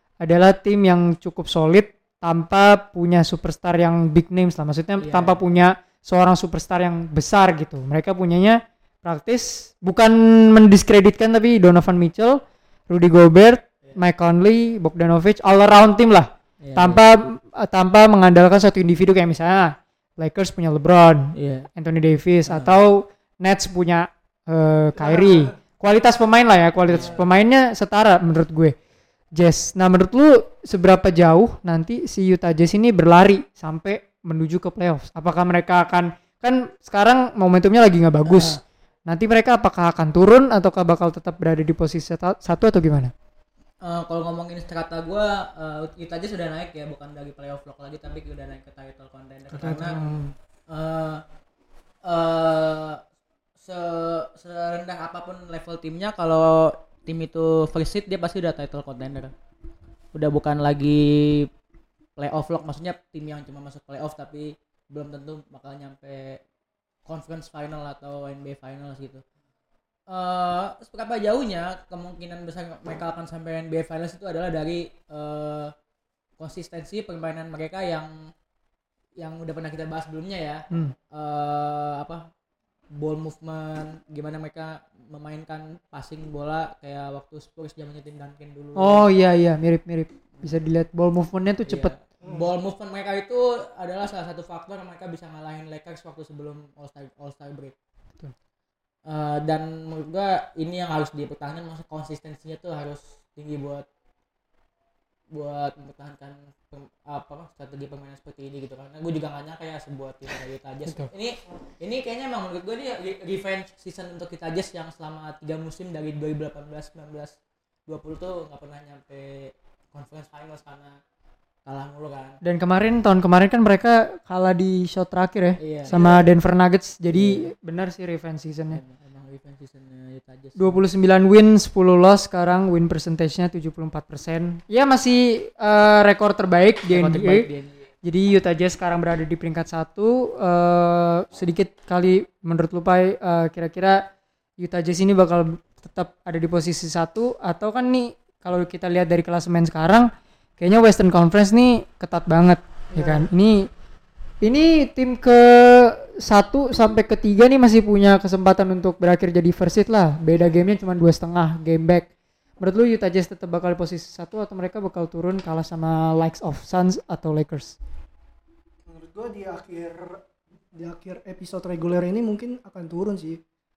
adalah tim yang cukup solid tanpa punya superstar yang big names lah. Maksudnya Iya. tanpa punya seorang superstar yang besar gitu. Mereka punyanya praktis bukan mendiskreditkan tapi Donovan Mitchell, Rudy Gobert, Mike Conley, Bogdanovic, all around tim lah Iya, tanpa eh, tanpa mengandalkan satu individu kayak misalnya Lakers punya LeBron, Iya. Anthony Davis atau Nets punya eh, Kyrie. Kualitas pemain lah ya, kualitas pemainnya setara menurut gue. Jazz. Nah, menurut lu seberapa jauh nanti si Utah Jazz ini berlari sampai menuju ke playoffs? Apakah mereka akan kan sekarang momentumnya lagi nggak bagus. Nanti mereka apakah akan turun ataukah bakal tetap berada di posisi satu atau gimana? Eh, kalau ngomongin strata gua uh, kita aja sudah naik ya bukan dari playoff lock lagi tapi udah naik ke title contender karena eh eh, se serendah apa pun level timnya kalau tim itu first seed dia pasti udah title contender. Udah bukan lagi playoff lock maksudnya tim yang cuma masuk playoff tapi belum tentu bakal nyampe conference final atau NBA finals gitu. Eh seberapa jauhnya kemungkinan besar mereka akan sampai NBA Finals itu adalah dari eh, konsistensi permainan mereka yang yang udah pernah kita bahas sebelumnya ya. Hmm. eh apa ball movement gimana mereka memainkan passing bola kayak waktu Spurs zamannya tim Duncan dulu Oh iya iya mirip-mirip. Bisa dilihat ball movementnya tuh Iya. cepet. ball movement mereka itu adalah salah satu faktor mereka bisa ngalahin Lakers waktu sebelum All Star All Star break Betul. Eh, dan menurut gua ini yang harus dipertahankan maksud konsistensinya tuh harus tinggi buat buat mempertahankan pem- apa strategi permainan seperti ini gitu karena gue juga gak nyangka ya sebuah tim Jazz Betul. ini ini kayaknya emang menurut gue ini re- revenge season untuk Utah Jazz yang selama tiga musim dari 2018 19 20 tuh nggak pernah nyampe conference finals karena kalah mulu kan Dan kemarin tahun kemarin kan mereka kalah di shot terakhir ya iya sama Denver Nuggets. Jadi benar sih revenge seasonnya. emang event seasonnya Utah Jazz 29 win, 10 loss sekarang win percentage-nya 74%. Ya masih eh, rekor terbaik di Rekor NBA. terbaik di NBA. Jadi Utah Jazz sekarang berada di peringkat satu. Eh, sedikit kali menurut lu Pai, eh, kira-kira Utah Jazz ini bakal tetap ada di posisi satu atau kan nih kalau kita lihat dari klasemen sekarang, kayaknya Western Conference nih ketat banget, ya kan? Ini ini tim ke satu sampai ketiga nih masih punya kesempatan untuk berakhir jadi first seed lah. Beda gamenya cuma dua setengah game back. Menurut lu Utah Jazz tetap bakal posisi satu atau mereka bakal turun kalah sama likes of Suns atau Lakers? menurut gua di akhir di akhir episode reguler ini mungkin akan turun sih